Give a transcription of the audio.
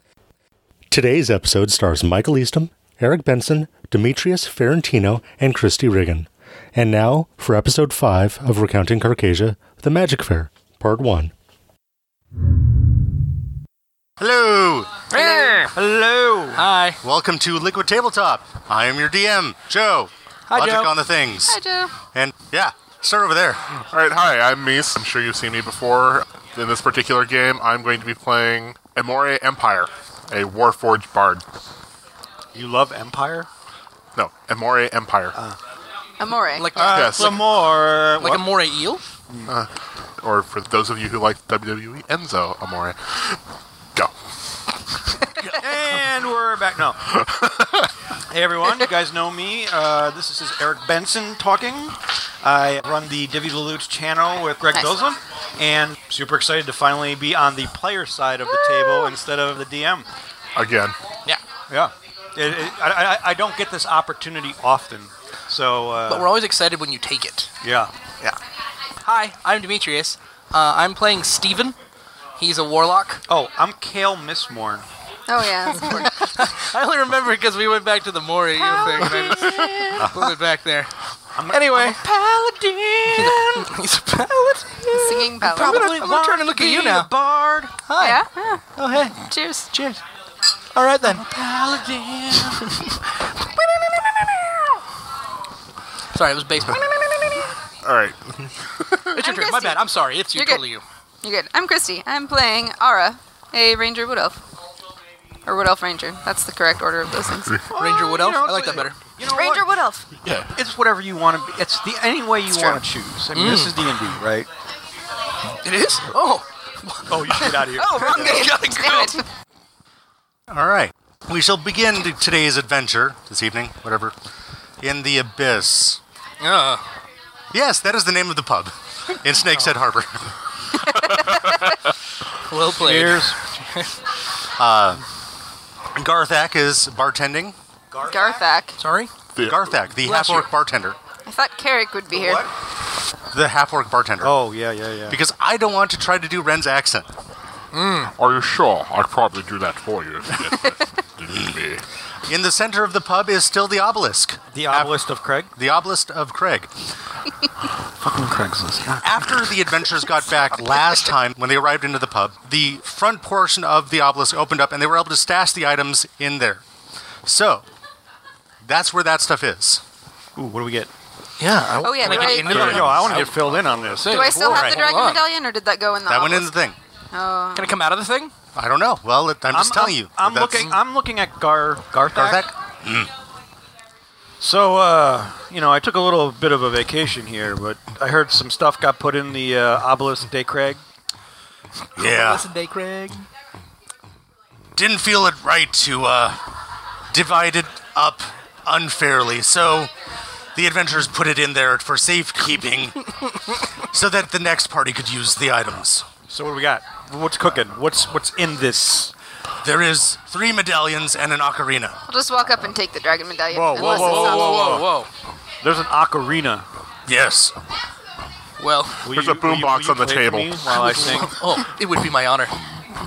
Today's episode stars Michael Eastham, Eric Benson, Demetrius Ferentino, and Christy Riggin. And now for episode 5 of Recounting Carcasia, The Magic Fair, part 1. Hello! Hello. Hi. Welcome to Liquid Tabletop. I am your DM, Joe. Hi, Logic Joe. on the things. I do. And yeah, start over there. All right, hi, I'm Meese. I'm sure you've seen me before. In this particular game, I'm going to be playing Amore Empire, a Warforged bard. You love Empire? No, Amore Empire, Uh, Amore. Like, yes. Some more. like a moray eel? or for those of you who like WWE, Enzo Amore. Go. and we're back. No. hey, everyone. You guys know me. Uh, this is Eric Benson talking. I run the Divvy to Loot channel with Greg Nice. Bilzman. And super excited to finally be on the player side of the table instead of the DM. Again. Yeah. Yeah. It, it, I, I, I don't get this opportunity often. So, But uh, we're always excited when you take it. yeah. Yeah. Hi, I'm Demetrius. Uh, I'm playing Steven. He's a warlock. Oh, I'm Kale Missmorn. Oh yeah. that's important. I only remember because we went back to the moray eel thing. Man. we went back there. anyway. paladin. He's a paladin. Singing ballad. I'm gonna turn and look at you now. Bard. Hi. Yeah. yeah. Oh, hey. Cheers. Cheers. All right, then. Sorry, it was baseball. All right. It's your I'm turn. My Christy. bad. I'm sorry. It's you. You're good. totally you. You good? I'm Christy. I'm playing Ara, a ranger wood elf, or wood elf ranger. That's the correct order of those things. Ranger Wood you Elf? know, I like that better. You know ranger what? wood elf. Yeah. it's whatever you want to be. It's Mm. the any way you It's want to choose. I mean, this is D and D, right? It is? Oh. Oh, you get out of here. Oh, wrong game. Gotta Damn it. All right. We shall begin t- today's adventure, this evening, whatever, in the Abyss. Uh, Yes, that is the name of the pub in Snakehead Harbor. well played. Cheers. Garthak is bartending. Garthak. Sorry? The- Garthak, the half Bless you. orc bartender. I thought Carrick would be here. The half orc bartender. Oh, yeah, yeah, yeah. Because I don't want to try to do Ren's accent. Are you sure? I'd probably do that for you if you didn't need me. In the center of the pub is still the obelisk. the obelisk of Craig. The obelisk of Craig. Fucking Craigslist. After the adventurers got back last time, when they arrived into the pub, the front portion of the obelisk opened up and they were able to stash the items in there. So, that's where that stuff is. Ooh, what do we get? Yeah. I Oh, yeah, wanna do get I- into Yo, that. yo, I want to get filled in on this. Do I still have Right. the dragon Hold on. medallion, or did that go in the? That went in the thing. obelisk? Oh. Can it come out of the thing? I don't know. Well, it, I'm just telling you. I'm That's- looking. I'm looking at Gar Garthak. Garthak? So, uh, you know, I took a little bit of a vacation here, but I heard some stuff got put in the uh, obelisk de Craig. Yeah. day, Craig. Didn't feel it right to uh, divide it up unfairly, so the adventurers put it in there for safekeeping so that the next party could use the items. So what do we got? What's cooking? What's what's in this? There is three medallions and an ocarina. I'll just walk up and take the dragon medallion. Whoa, whoa, unless whoa, it's whoa, on whoa, me. whoa. Whoa. There's an ocarina. Yes. Well, Will There's you- a boom will you- box will you on the play for table. me While I sing. oh, it would be my honor.